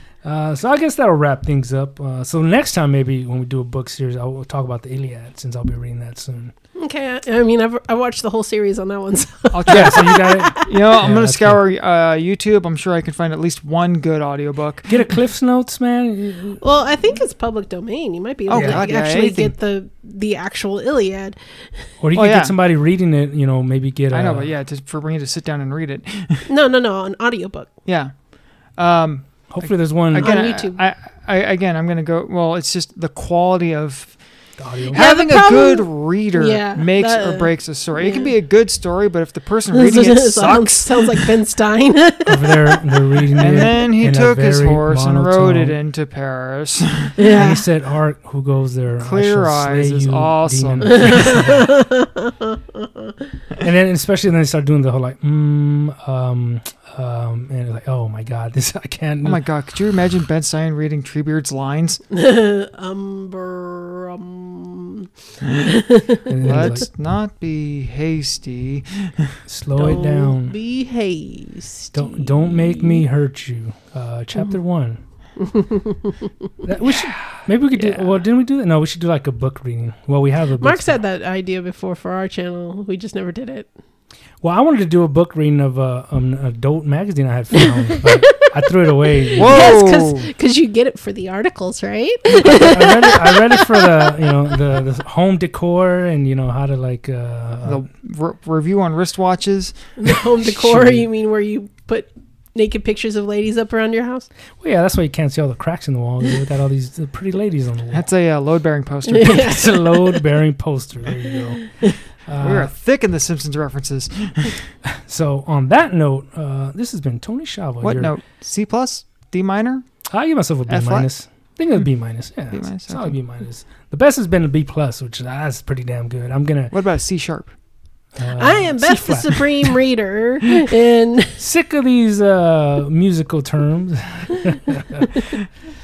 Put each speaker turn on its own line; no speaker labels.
Uh, so I guess that'll wrap things up. Uh, so next time, maybe when we do a book series, I will talk about the Iliad since I'll be reading that soon.
okay, I, I mean, I've, I watched the whole series on that one. So
I'll try.
Yeah, so you got
You know, I'm
Yeah,
gonna
that's
scour uh, YouTube. I'm sure I can find at least one good audiobook.
it. Get a Cliff's Notes, man.
well, I think it's public domain. You might be able
Oh,
to
God, yeah,
actually
anything.
get the the actual Iliad.
Or you
Oh,
could
yeah.
get somebody reading it, you know, maybe get. Uh,
I know, but yeah, just for me to sit down and read it.
No, no, no, an audiobook.
Yeah. Um,
Hopefully, there's one.
again,
Mm. On
I-
YouTube.
I, I, again, I'm gonna go. Well, it's just the quality of
the audio.
Yeah,
Having
the
a
problem-
good reader
Yeah,
makes
that- uh,
or breaks a story. It can
yeah.
be a good story, but if the person reading it
sounds,
sucks,
sounds like Ben Stein.
Over there, they're reading
and
it
then he
in a
took his
very
horse and rode it
monotone-
into Paris. Oh
And
yeah.
he said, "Art, who goes there? I
Clear
shall
Eyes
slay
is
you,
awesome.
demon." and then, especially then, they start doing the whole like, mm, um, um, and it's like, oh my god, this I can't.
Oh my god, could you imagine Ben Stein reading Treebeard's lines?
Umber, um,
And then it's
Let's not be hasty.
like, slow it
don't
down.
Be hasty.
Don't don't make me hurt you. Uh,
Mm.
chapter one. That- we should, maybe we could
Yeah.
do. Well, didn't we do that? No, we should do like a book reading. Well, we have a. Book
Mark's had that idea before for our channel. We just never did it.
Well, I wanted to do a book reading of uh, an adult magazine I had found, but I threw it away.
Whoa!
because you get it for the articles, right?
I read, it, I read it for the you know the, the home decor and you know how to like uh,
the re- review on wristwatches.
The home decor,
Shoot.
you mean where you put naked pictures of ladies up around your house?
well, yeah that's why you can't see all the cracks in the wall you got all these uh, pretty ladies on the wall
That's a uh, load bearing poster.
that's a load bearing poster there you go
we are
uh,
thick in the Simpsons references.
so on that note uh, this has been Tony Shava
What
your-
note? C plus? D minor?
I give myself a B
F flat?
minus I think a B minus yeah
B
it's-
minus,
it's not a
okay.
B minus the best has been a B plus which that's pretty damn good I'm gonna
What about a C sharp?
uh,
I am
C
Beth the
flat.
Supreme Reader, and
sick of these uh, musical terms.